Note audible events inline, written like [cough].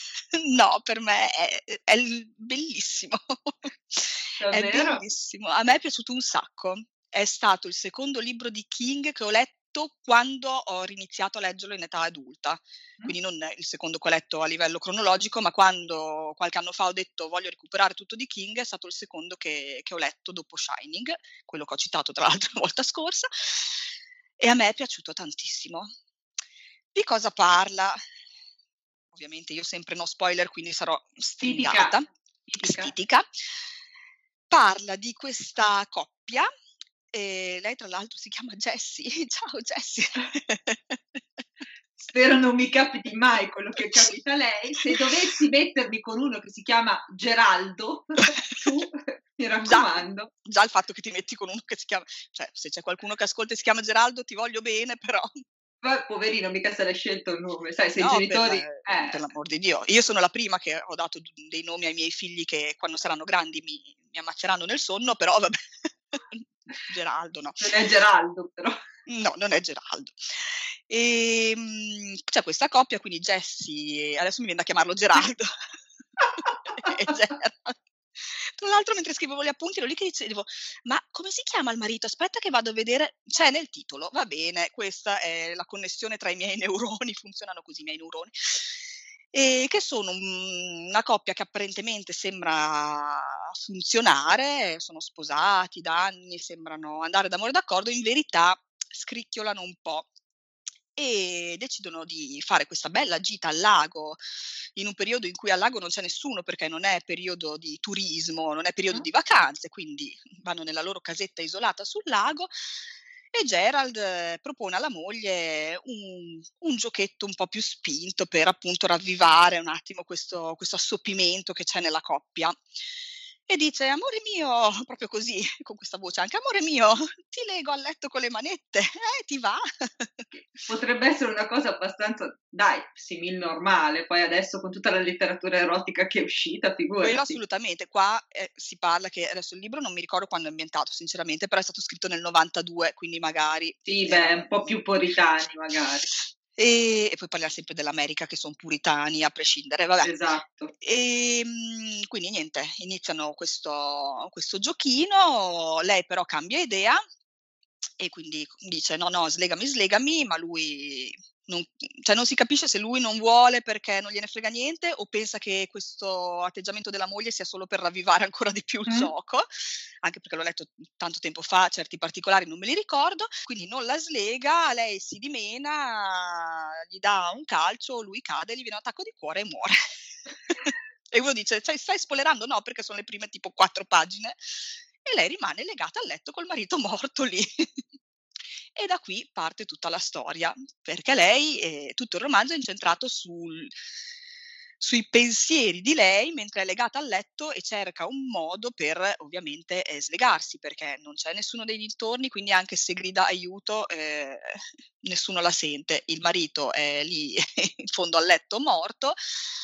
No, per me è, è bellissimo. [laughs] È Davvero? bellissimo. A me è piaciuto un sacco. È stato il secondo libro di King che ho letto quando ho riniziato a leggerlo in età adulta. Quindi non il secondo che ho letto a livello cronologico, ma quando qualche anno fa ho detto voglio recuperare tutto di King, è stato il secondo che, che ho letto dopo Shining, quello che ho citato tra [laughs] l'altro la volta scorsa. E a me è piaciuto tantissimo. Di cosa parla? Ovviamente io sempre no spoiler, quindi sarò Titica. sfigata Titica. stitica, parla di questa coppia. E lei, tra l'altro, si chiama Jessie. [laughs] Ciao, Jessie. Spero non mi capiti mai quello che capita a lei. Se [laughs] dovessi mettermi con uno che si chiama Geraldo, [laughs] tu mi raccomando. Già il fatto che ti metti con uno che si chiama, cioè, se c'è qualcuno che ascolta e si chiama Geraldo, ti voglio bene, però. Ma poverino, mica se l'hai scelto il nome, sai, se No, i genitori... per, eh, per l'amor di Dio. Io sono la prima che ho dato dei nomi ai miei figli che quando saranno grandi mi, mi ammazzeranno nel sonno, però vabbè. Geraldo, no. non è Geraldo, però. No, non è Geraldo. Ehm, c'è questa coppia, quindi Jessie, adesso mi viene da chiamarlo Geraldo. [laughs] e Gerald. Tra l'altro, mentre scrivevo gli appunti, ero lì che dicevo: Ma come si chiama il marito? Aspetta, che vado a vedere. C'è nel titolo, va bene, questa è la connessione tra i miei [laughs] neuroni, funzionano così i miei neuroni. E che sono un- una coppia che apparentemente sembra funzionare, sono sposati da anni, sembrano andare d'amore d'accordo, in verità scricchiolano un po' e decidono di fare questa bella gita al lago in un periodo in cui al lago non c'è nessuno perché non è periodo di turismo, non è periodo Mm. di vacanze, quindi vanno nella loro casetta isolata sul lago e Gerald propone alla moglie un, un giochetto un po' più spinto per appunto ravvivare un attimo questo, questo assopimento che c'è nella coppia. E dice, amore mio, [laughs] proprio così, con questa voce anche, amore mio, ti lego a letto con le manette, eh, ti va? [laughs] Potrebbe essere una cosa abbastanza, dai, simil normale, poi adesso con tutta la letteratura erotica che è uscita, Quello figurati. assolutamente, qua eh, si parla che adesso il libro non mi ricordo quando è ambientato sinceramente, però è stato scritto nel 92, quindi magari... Sì, beh, era- un po' più puritani magari. [laughs] E, e poi parliamo sempre dell'America che sono puritani a prescindere, vabbè. Esatto. E mm, quindi niente, iniziano questo, questo giochino, lei però cambia idea e quindi dice no, no, slegami, slegami, ma lui non, cioè non si capisce se lui non vuole perché non gliene frega niente o pensa che questo atteggiamento della moglie sia solo per ravvivare ancora di più il Mm. gioco, anche perché l'ho letto tanto tempo fa, certi particolari non me li ricordo, quindi non la slega, lei si dimena, gli dà un calcio, lui cade, gli viene un attacco di cuore e muore. [laughs] e uno dice, cioè, stai spoilerando? No, perché sono le prime tipo quattro pagine. E lei rimane legata al letto col marito morto lì. E da qui parte tutta la storia, perché lei, eh, tutto il romanzo è incentrato sul- sui pensieri di lei mentre è legata al letto e cerca un modo per ovviamente eh, slegarsi, perché non c'è nessuno dei dintorni, quindi anche se grida aiuto eh, nessuno la sente. Il marito è lì [laughs] in fondo al letto morto